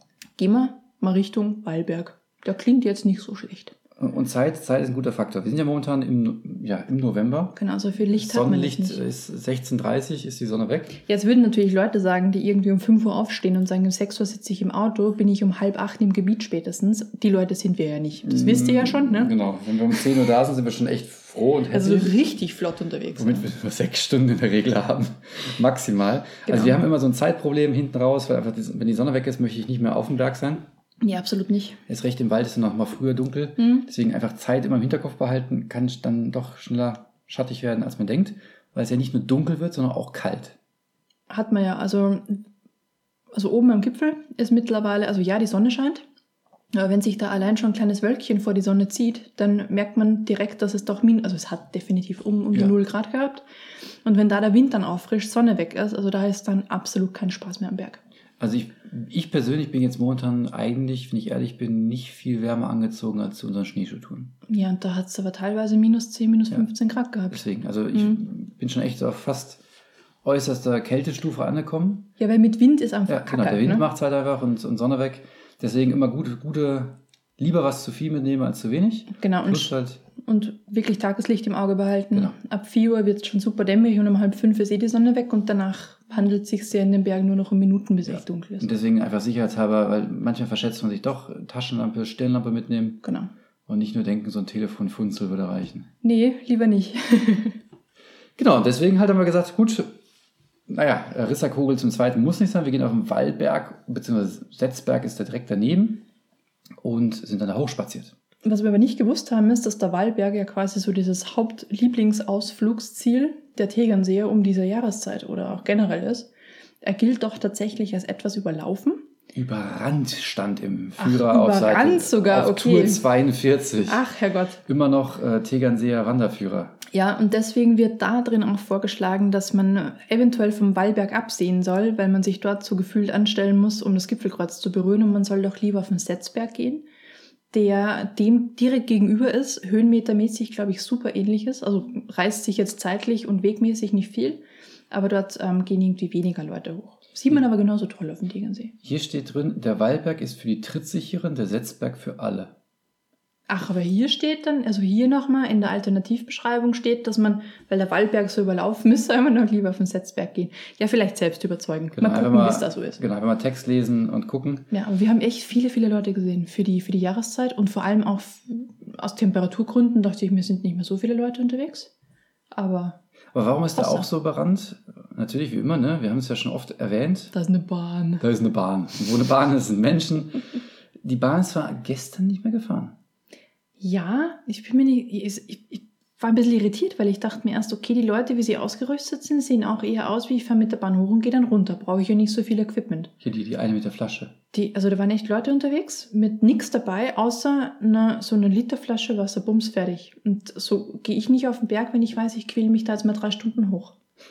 gehen wir mal Richtung Wallberg. Der klingt jetzt nicht so schlecht. Und Zeit, Zeit ist ein guter Faktor. Wir sind ja momentan im, No- ja, im November. Genau, so viel Licht hat man Sonnenlicht jetzt nicht. ist 16.30 Uhr, ist die Sonne weg. Jetzt würden natürlich Leute sagen, die irgendwie um 5 Uhr aufstehen und sagen, um 6 Uhr sitze ich im Auto, bin ich um halb acht im Gebiet spätestens. Die Leute sind wir ja nicht. Das wisst ihr ja schon, ne? Mhm. Genau. Wenn wir um 10 Uhr da sind, sind wir schon echt froh und Also happy. richtig flott unterwegs. Womit wir nur sechs Stunden in der Regel haben. Maximal. Genau. Also wir haben immer so ein Zeitproblem hinten raus, weil einfach, die- wenn die Sonne weg ist, möchte ich nicht mehr auf dem Berg sein. Nee, absolut nicht. Erst recht im Wald ist es noch mal früher dunkel. Hm. Deswegen einfach Zeit immer im Hinterkopf behalten, kann dann doch schneller schattig werden, als man denkt, weil es ja nicht nur dunkel wird, sondern auch kalt. Hat man ja, also, also oben am Gipfel ist mittlerweile, also ja, die Sonne scheint. Aber wenn sich da allein schon ein kleines Wölkchen vor die Sonne zieht, dann merkt man direkt, dass es doch min, also es hat definitiv um, um die Ja. 0 Grad gehabt. Und wenn da der Wind dann auffrischt, Sonne weg ist, also da ist dann absolut kein Spaß mehr am Berg. Also ich, ich persönlich bin jetzt momentan eigentlich, wenn ich ehrlich bin, nicht viel wärmer angezogen als zu unseren Schneeschuhtouren. Ja, und da hat es aber teilweise minus 10, minus Ja. 15 Grad gehabt. Deswegen, also ich Mhm. bin schon echt auf fast äußerster Kältestufe angekommen. Ja, weil mit Wind ist einfach Ja, kacke. genau, der Wind ne? macht's halt einfach und, und Sonne weg. Deswegen immer gute, gute, lieber was zu viel mitnehmen als zu wenig. Genau, und, Plus halt, und wirklich Tageslicht im Auge behalten. Genau. Ab 4 Uhr wird es schon super dämmerig und um halb 5 ist eh die Sonne weg und danach handelt es sich sehr in den Bergen nur noch um Minuten, bis Ja. es dunkel ist. und deswegen einfach sicherheitshalber, weil manchmal verschätzt man sich doch, Taschenlampe, Stirnlampe mitnehmen Genau. und nicht nur denken, so ein Telefon Funzel würde reichen. Nee, lieber nicht. Genau, und deswegen halt haben wir gesagt, gut, naja, Risserkogel zum Zweiten muss nicht sein. Wir gehen auf den Wallberg, beziehungsweise Setzberg ist da direkt daneben und sind dann da hochspaziert. Was wir aber nicht gewusst haben, ist, dass der Wallberg ja quasi so dieses Hauptlieblingsausflugsziel der Tegernseher um diese Jahreszeit oder auch generell ist. Er gilt doch tatsächlich als etwas überlaufen. überrannt stand im Ach, Führer auf Seite. überrannt sogar, auf okay. Tour 42. Ach, Herrgott. Immer noch äh, Tegernseer Wanderführer. Ja, und deswegen wird da drin auch vorgeschlagen, dass man eventuell vom Wallberg absehen soll, weil man sich dort so gefühlt anstellen muss, um das Gipfelkreuz zu berühren und man soll doch lieber auf den Setzberg gehen, der dem direkt gegenüber ist, höhenmetermäßig, glaube ich, super ähnlich ist. Also reißt sich jetzt zeitlich und wegmäßig nicht viel, aber dort ähm, gehen irgendwie weniger Leute hoch. Sieht man aber genauso toll auf dem Tegernsee. Hier steht drin, der Wallberg ist für die Trittsicheren, der Setzberg für alle. Ach, aber hier steht dann, also hier nochmal in der Alternativbeschreibung steht, dass man, weil der Waldberg so überlaufen ist, soll man doch lieber auf den Setzberg gehen. Ja, vielleicht selbst überzeugen. Genau, mal einfach gucken, mal- wie es da so ist. Genau, wenn wir Text lesen und gucken. Ja, aber wir haben echt viele, viele Leute gesehen für die, für die Jahreszeit und vor allem auch f- aus Temperaturgründen dachte ich, mir sind nicht mehr so viele Leute unterwegs. Aber Aber warum ist der Wasser. auch so überrannt? Natürlich wie immer, ne? Wir haben es ja schon oft erwähnt. da ist eine Bahn. Da ist eine Bahn. Und wo eine Bahn ist, sind Menschen. Die Bahn ist zwar gestern nicht mehr gefahren. Ja, ich bin mir nicht, ich, ich, ich war ein bisschen irritiert, weil ich dachte mir erst, okay, die Leute, wie sie ausgerüstet sind, sehen auch eher aus, wie ich fahre mit der Bahn hoch und gehe dann runter. Brauche ich ja nicht so viel Equipment. Hier die, die eine mit der Flasche. Die, also da waren echt Leute unterwegs mit nichts dabei, außer einer, so einer Literflasche Wasser, bums, fertig. Und so gehe ich nicht auf den Berg, wenn ich weiß, ich quäle mich da jetzt mal drei Stunden hoch.